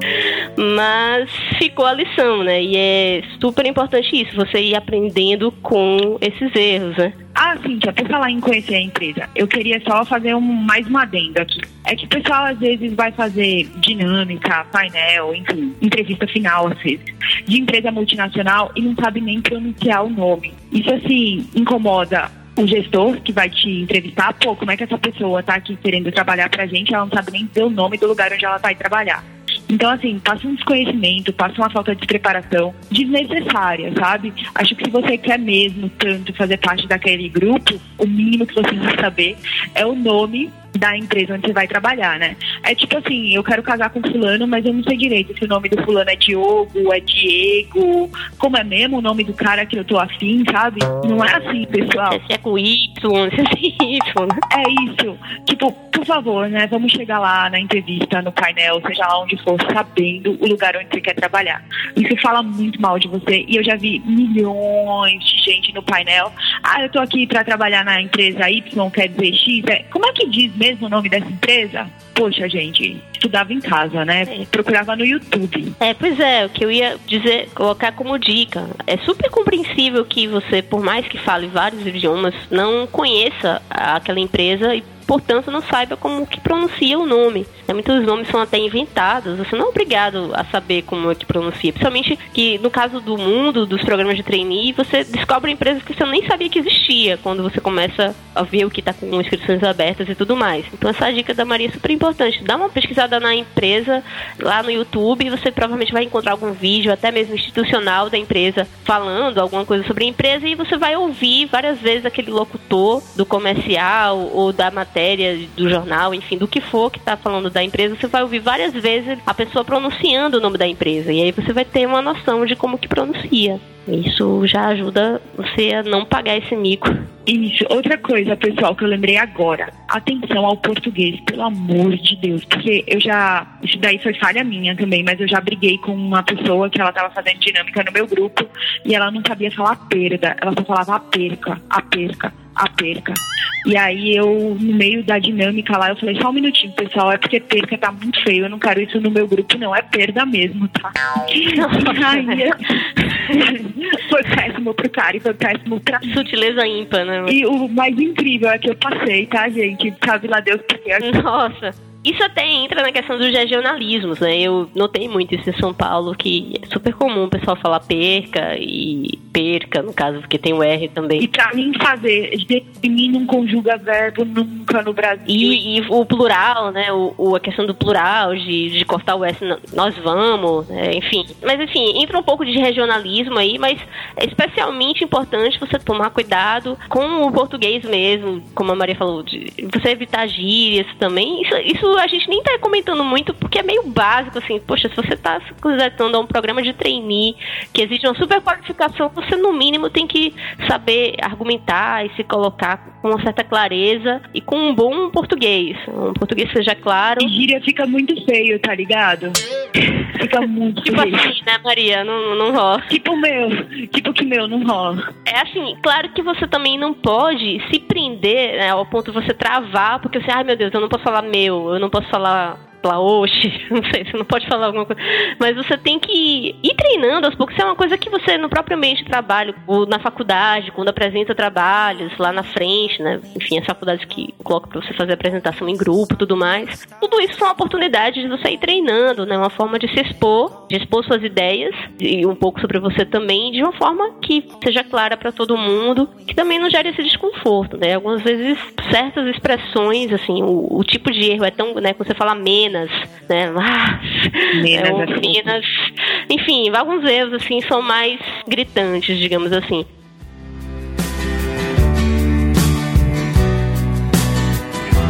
Mas ficou a lição, né? E é super importante isso, você ir aprendendo com esses erros, né? Ah, já por falar em conhecer a empresa, eu queria só fazer um, mais uma adendo aqui. É que o pessoal às vezes vai fazer dinâmica, painel, enfim, entrevista final às vezes, de empresa multinacional e não sabe nem pronunciar o nome. Isso assim incomoda o gestor que vai te entrevistar, pô, como é que essa pessoa tá aqui querendo trabalhar pra gente, ela não sabe nem dizer o nome do lugar onde ela vai trabalhar. Então, assim, passa um desconhecimento, passa uma falta de preparação desnecessária, sabe? Acho que se você quer mesmo tanto fazer parte daquele grupo, o mínimo que você tem que saber é o nome da empresa onde você vai trabalhar, né? É tipo assim, eu quero casar com fulano, mas eu não sei direito se o nome do fulano é Diogo, é Diego, como é mesmo o nome do cara que eu tô afim, sabe? Não é assim, pessoal. Se é com Y, se é com Y, né? É isso. Tipo, por favor, né? Vamos chegar lá na entrevista, no painel, seja lá onde for, sabendo o lugar onde você quer trabalhar. Isso fala muito mal de você. E eu já vi milhões de gente no painel. Ah, eu tô aqui para trabalhar na empresa Y, quer dizer X. É, como é que diz mesmo o nome dessa empresa? Poxa, gente, estudava em casa, né? É. Procurava no YouTube. É, pois é, o que eu ia dizer, colocar como dica. É super compreensível que você, por mais que fale vários idiomas, não conheça aquela empresa e portanto não saiba como que pronuncia o nome. Né, Muitos nomes são até inventados, você não é obrigado a saber como é que pronuncia. Principalmente que no caso do mundo, dos programas de trainee, você descobre empresas que você nem sabia que existia quando você começa a ver o que está com inscrições abertas e tudo mais. Então essa dica da Maria é super importante. Dá uma pesquisada na empresa lá no YouTube, você provavelmente vai encontrar algum vídeo, até mesmo institucional da empresa, falando alguma coisa sobre a empresa e você vai ouvir várias vezes aquele locutor do comercial ou da matéria, do jornal, enfim, do que for que está falando da empresa, você vai ouvir várias vezes a pessoa pronunciando o nome da empresa. E aí você vai ter uma noção de como que pronuncia. Isso já ajuda você a não pagar esse mico. Isso. Outra coisa, pessoal, que eu lembrei agora. Atenção ao português, pelo amor de Deus. Porque eu já. Isso daí foi falha minha também, mas eu já briguei com uma pessoa que ela tava fazendo dinâmica no meu grupo e ela não sabia falar perda. Ela só falava a perca, a perca, a perca. E aí eu, no meio da dinâmica lá, eu falei, só um minutinho, pessoal, é porque perca tá muito feio, eu não quero isso no meu grupo, não, é perda mesmo, tá? Aí, foi péssimo pro cara e foi péssimo pra mim. Sutileza ímpar, né? E o mais incrível é que eu passei, tá, gente? Sabe lá Deus porque Nossa. Isso até entra na questão dos regionalismos, né? Eu notei muito isso em São Paulo, que é super comum o pessoal falar perca e perca, no caso, porque tem o R E também. pra mim fazer, de mim não conjuga verbo nunca no Brasil. E, e o plural, né? O, o- a questão do plural, de, de cortar o S, nós vamos, né? enfim. Mas enfim, entra um pouco de regionalismo aí, mas é especialmente importante você tomar cuidado com o português mesmo, como a Maria falou, de você evitar gírias também. Isso, isso a gente nem tá comentando muito porque é meio básico, assim. Poxa, se você tá se candidatando a um programa de trainee, que exige uma super qualificação, você no mínimo tem que saber argumentar e se colocar com uma certa clareza e com um bom português. Um português que seja claro. E gíria fica muito feio, tá ligado? Fica muito Tipo feio. assim, né, Maria? Não, não rola. Tipo meu, tipo que meu, não rola. É assim, claro que você também não pode se prender né, ao ponto de você travar, porque você, ai meu Deus, eu não posso falar meu, eu não posso falar Laoshi, não sei, você não pode falar alguma coisa. Mas você tem que ir treinando aos poucos. Isso é uma coisa que você no próprio ambiente de trabalho, ou na faculdade, quando apresenta trabalhos lá na frente, né? Enfim, as faculdades que colocam pra você fazer apresentação em grupo tudo mais. Tudo isso são oportunidades de você ir treinando, né? Uma forma de se expor, de expor suas ideias e um pouco sobre você também, de uma forma que seja clara para todo mundo, que também não gere esse desconforto, né? Algumas vezes certas expressões, assim, o, o tipo de erro é tão, né? Quando você fala menos, né? Ah, Menas, é, menos. Enfim, alguns erros, assim, são mais gritantes, digamos assim.